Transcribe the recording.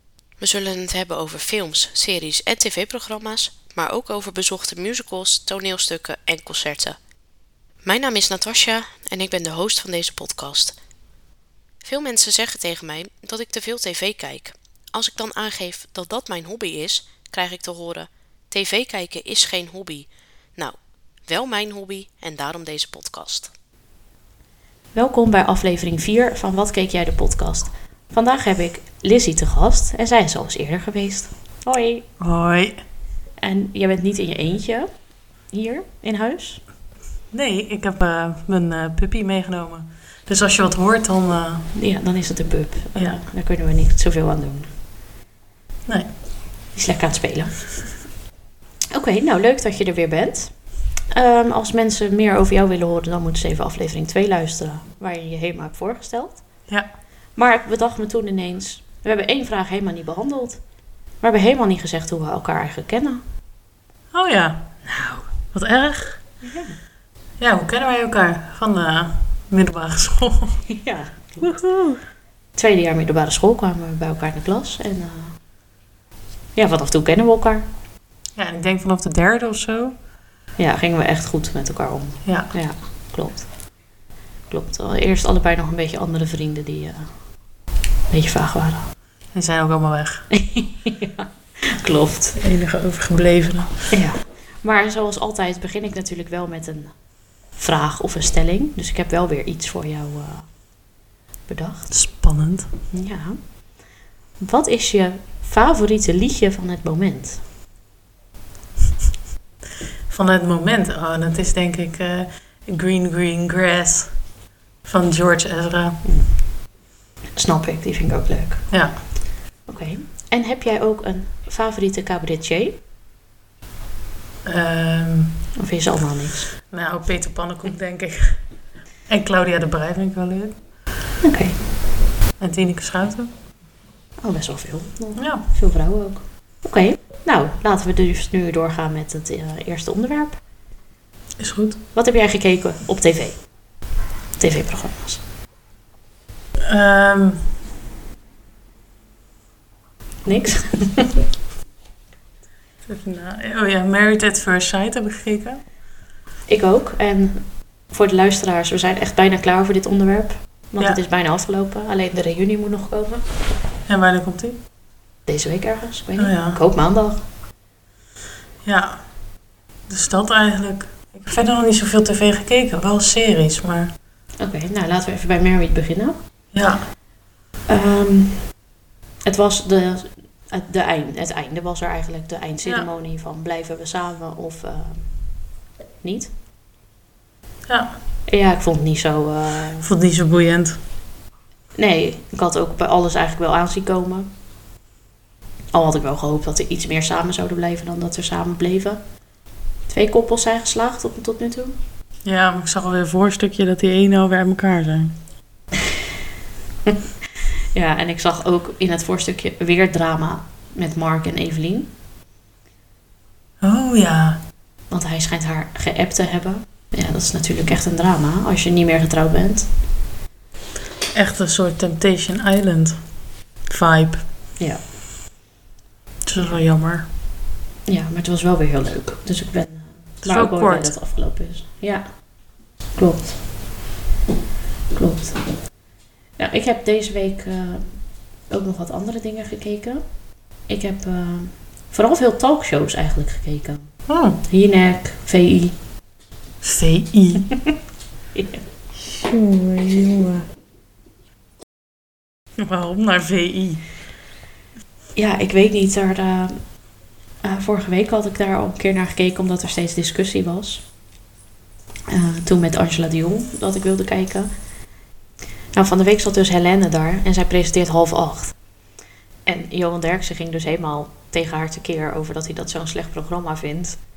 We zullen het hebben over films, series en tv-programma's, maar ook over bezochte musicals, toneelstukken en concerten. Mijn naam is Natasja en ik ben de host van deze podcast. Veel mensen zeggen tegen mij dat ik te veel tv kijk. Als ik dan aangeef dat dat mijn hobby is, krijg ik te horen: TV kijken is geen hobby. Nou, wel mijn hobby en daarom deze podcast. Welkom bij aflevering 4 van Wat keek jij de podcast. Vandaag heb ik Lizzie te gast en zij is al eens eerder geweest. Hoi. Hoi. En jij bent niet in je eentje hier in huis? Nee, ik heb eh, mijn eh, puppy meegenomen. Dus als je wat hoort, dan. eh, Ja, dan is het de pub. Eh, Ja. daar kunnen we niet zoveel aan doen. nee. Die is lekker aan het spelen. Oké, nou leuk dat je er weer bent. Ehm, als mensen meer over jou willen horen, dan moeten ze even aflevering 2 luisteren, waarin je helemaal hebt voorgesteld. Ja. Maar ik bedacht me toen ineens, we hebben één vraag helemaal niet behandeld. We hebben helemaal niet gezegd hoe we elkaar eigenlijk kennen. Oh ja. Nou, wat erg. Ja. Ja, hoe kennen wij elkaar? Van de middelbare school. Ja. Tweede jaar middelbare school kwamen we bij elkaar in de klas. En eh, ja, vanaf toen kennen we elkaar. Ja, en ik denk vanaf de derde of zo. Ja, gingen we echt goed met elkaar om. Ja. Ja, klopt. Klopt. Eerst allebei nog een beetje andere vrienden die eh, een beetje vaag waren. Die zijn ook allemaal weg. Klopt. De enige overgeblevenen. Ja. Maar zoals altijd begin ik natuurlijk wel met een vraag of een stelling. Dus ik heb wel weer iets voor jou eh, bedacht. Spannend. Ja. Wat is je favoriete liedje van het moment? Van het moment. Oh, dat is denk ik eh, Green Green Grass van George Ezra. Snap ik, die vind ik ook leuk. Ja. Oké. En heb jij ook een favoriete cabaretier? Ehm, Of is allemaal niks? nou, Peter Pannenkoek denk ik. En Claudia de Brij vind ik wel leuk. Oké. En Tineke Schouten. Oh, best wel veel. Ja. Veel vrouwen ook. Oké, nou laten we dus nu doorgaan met het eh, eerste onderwerp. Is goed. Wat heb jij gekeken op tv? TV-programma's. Ehm, Niks? even na- oh ja, Married at First Sight heb ik gekeken. Ik ook. En voor de luisteraars, we zijn echt bijna klaar voor dit onderwerp. Want Ja. het is bijna afgelopen. Alleen de reunie moet nog komen. En wanneer komt die? Deze week ergens, ik weet niet. Oh ja. Ik hoop maandag. Ja. Dus dat eigenlijk. Ik heb verder nog niet zoveel tv gekeken. Wel series, maar... Oké, nou laten we even bij Married beginnen. Ja. Ehm, het was de, het, de eind, het einde was er eigenlijk. De eindceremonie van blijven we samen of eh, niet. Ja. Ja, ik vond het niet zo. eh, Ik vond het niet zo boeiend. Nee, ik had ook bij alles eigenlijk wel aanzien komen. Al had ik wel gehoopt dat er iets meer samen zouden blijven dan dat er samen bleven. Twee koppels zijn geslaagd tot, tot nu toe. Ja, maar ik zag alweer een voorstukje dat die ene alweer aan elkaar zijn. Ja, en ik zag ook in het voorstukje weer drama met Mark en Evelien. Oh ja. Want hij schijnt haar geappt te hebben. Ja, dat is natuurlijk echt een drama als je niet meer getrouwd bent. Echt een soort Temptation Island vibe. Ja. Dus dat is wel jammer. Ja, maar het was wel weer heel leuk. Dus ik ben. Het Het is wel dat kort. het afgelopen is. Ja, klopt. Klopt. Nou, ik heb deze week eh, ook nog wat andere dingen gekeken. Ik heb eh, vooral veel talkshows eigenlijk gekeken. Oh. Hinek, VI. VI. Jongen, jongen. Waarom naar VI? Ja, ik weet niet. Daar, eh, eh, vorige week had ik daar al een keer naar gekeken omdat er steeds discussie was. Eh, toen met Angela Dion dat ik wilde kijken. Nou, van de week zat dus Helene daar en zij presenteert half acht. En Johan Derksen ging dus helemaal tegen haar tekeer over dat hij dat zo'n slecht programma vindt.